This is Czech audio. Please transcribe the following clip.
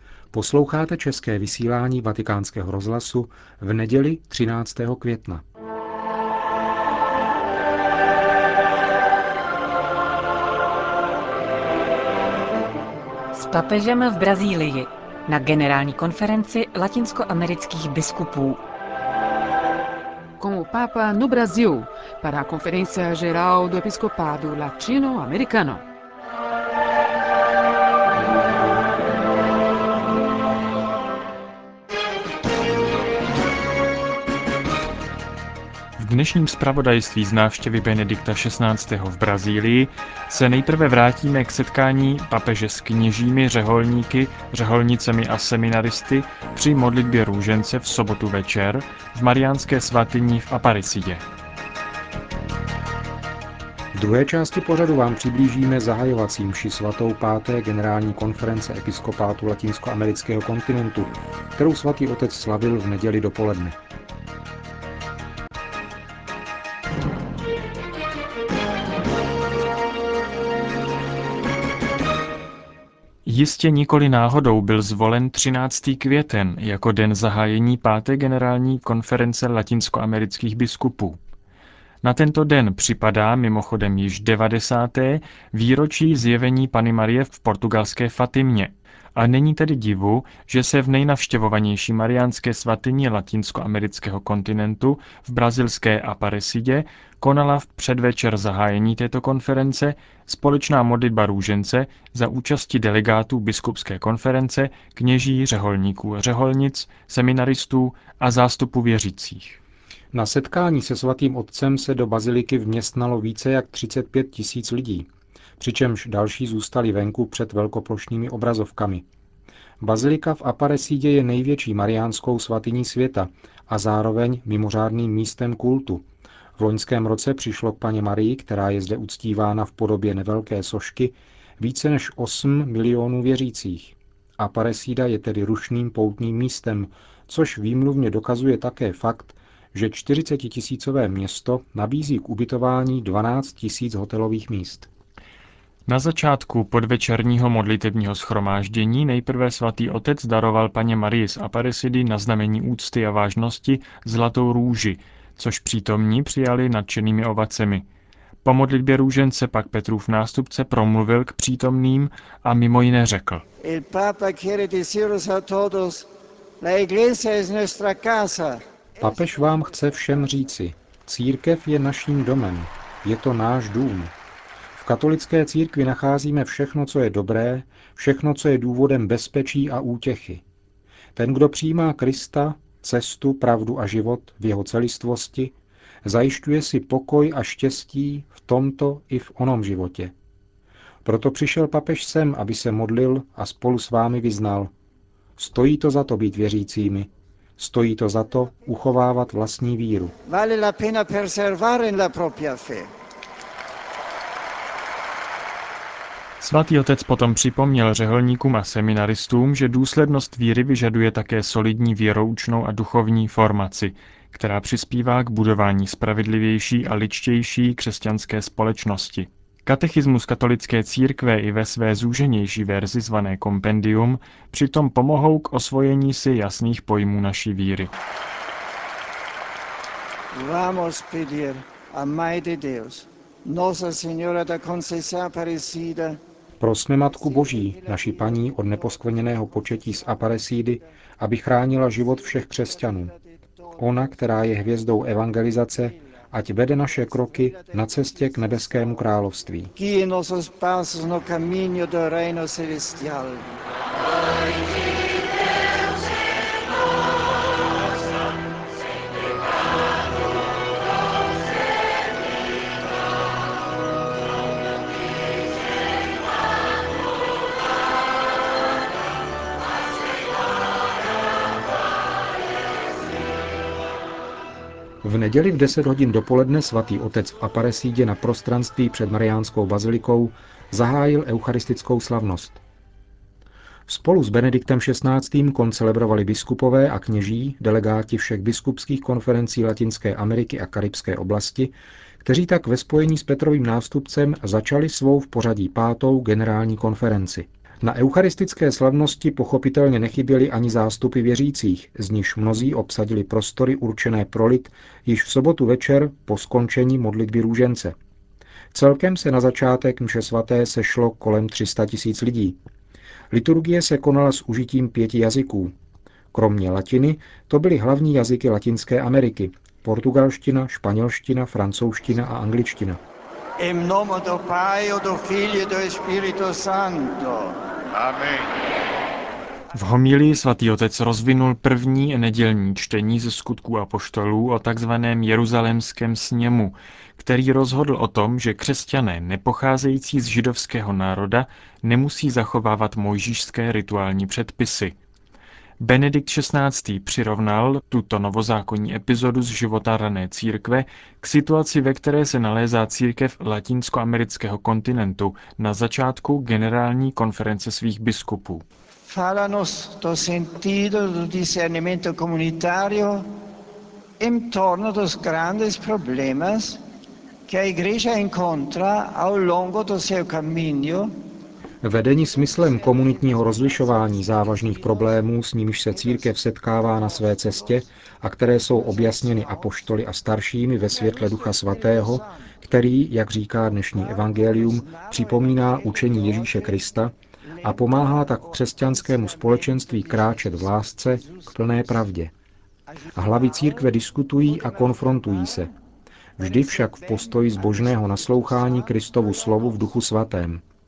Posloucháte české vysílání Vatikánského rozhlasu v neděli 13. května. S papežem v Brazílii na generální konferenci latinskoamerických biskupů. Com o Papa no Brasil, para a Conferência Geral do Episcopado Latino-Americano. Dnešním zpravodajství z návštěvy Benedikta XVI. v Brazílii se nejprve vrátíme k setkání papeže s kněžími, řeholníky, řeholnicemi a seminaristy při modlitbě růžence v sobotu večer v Mariánské svatyni v Aparisidě. V druhé části pořadu vám přiblížíme zahajovací mši svatou páté generální konference episkopátu latinskoamerického kontinentu, kterou svatý otec slavil v neděli dopoledne. Jistě nikoli náhodou byl zvolen 13. květen jako den zahájení páté generální konference latinskoamerických biskupů. Na tento den připadá mimochodem již 90. výročí zjevení Pany Marie v portugalské Fatimě. A není tedy divu, že se v nejnavštěvovanější mariánské svatyni latinskoamerického kontinentu v brazilské Aparesidě konala v předvečer zahájení této konference společná modlitba růžence za účasti delegátů biskupské konference, kněží, řeholníků, řeholnic, seminaristů a zástupu věřících. Na setkání se svatým otcem se do baziliky vměstnalo více jak 35 tisíc lidí, přičemž další zůstali venku před velkoplošnými obrazovkami. Bazilika v Aparesídě je největší mariánskou svatyní světa a zároveň mimořádným místem kultu. V loňském roce přišlo k paně Marii, která je zde uctívána v podobě nevelké sošky, více než 8 milionů věřících. Aparesída je tedy rušným poutním místem, což výmluvně dokazuje také fakt, že 40 tisícové město nabízí k ubytování 12 tisíc hotelových míst. Na začátku podvečerního modlitebního schromáždění nejprve svatý otec daroval paně Marii z Aparesidy na znamení úcty a vážnosti zlatou růži, což přítomní přijali nadšenými ovacemi. Po modlitbě růžence pak Petrův nástupce promluvil k přítomným a mimo jiné řekl. El Papa quiere deciros a todos, la iglesia es nuestra casa. Papež vám chce všem říci, církev je naším domem, je to náš dům. V katolické církvi nacházíme všechno, co je dobré, všechno, co je důvodem bezpečí a útěchy. Ten, kdo přijímá Krista, cestu, pravdu a život v jeho celistvosti, zajišťuje si pokoj a štěstí v tomto i v onom životě. Proto přišel papež sem, aby se modlil a spolu s vámi vyznal. Stojí to za to být věřícími, stojí to za to uchovávat vlastní víru. Svatý otec potom připomněl řeholníkům a seminaristům, že důslednost víry vyžaduje také solidní věroučnou a duchovní formaci, která přispívá k budování spravedlivější a ličtější křesťanské společnosti. Katechismus katolické církve i ve své zúženější verzi zvané kompendium přitom pomohou k osvojení si jasných pojmů naší víry. Vamos pedir a Deus, Nossa Senhora da Conceição Aparecida, Prosme Matku Boží, naši paní od neposkvrněného početí z Aparesídy, aby chránila život všech křesťanů. Ona, která je hvězdou evangelizace, ať vede naše kroky na cestě k nebeskému království. celestial. V neděli v 10 hodin dopoledne svatý otec v Aparesídě na prostranství před Mariánskou bazilikou zahájil eucharistickou slavnost. Spolu s Benediktem XVI. koncelebrovali biskupové a kněží, delegáti všech biskupských konferencí Latinské Ameriky a Karibské oblasti, kteří tak ve spojení s Petrovým nástupcem začali svou v pořadí pátou generální konferenci. Na eucharistické slavnosti pochopitelně nechyběly ani zástupy věřících, z nichž mnozí obsadili prostory určené pro lid již v sobotu večer po skončení modlitby růžence. Celkem se na začátek mše svaté sešlo kolem 300 tisíc lidí. Liturgie se konala s užitím pěti jazyků. Kromě latiny to byly hlavní jazyky Latinské Ameriky, portugalština, španělština, francouzština a angličtina. Do Pai, do Filho do Espírito Santo. V homílii svatý otec rozvinul první nedělní čtení ze skutků apoštolů o takzvaném jeruzalémském sněmu, který rozhodl o tom, že křesťané nepocházející z židovského národa nemusí zachovávat mojžíšské rituální předpisy. Benedikt XVI. přirovnal tuto novozákonní epizodu z života rané církve k situaci, ve které se nalézá církev latinskoamerického kontinentu na začátku generální konference svých biskupů. Fala-nos do sentido do discernimento comunitário em torno dos grandes problemas que a Igreja encontra ao longo do seu caminho Vedení smyslem komunitního rozlišování závažných problémů, s nimiž se církev setkává na své cestě a které jsou objasněny apoštoly a staršími ve světle Ducha Svatého, který, jak říká dnešní evangelium, připomíná učení Ježíše Krista a pomáhá tak křesťanskému společenství kráčet v lásce k plné pravdě. A hlavy církve diskutují a konfrontují se. Vždy však v postoji zbožného naslouchání Kristovu slovu v duchu svatém.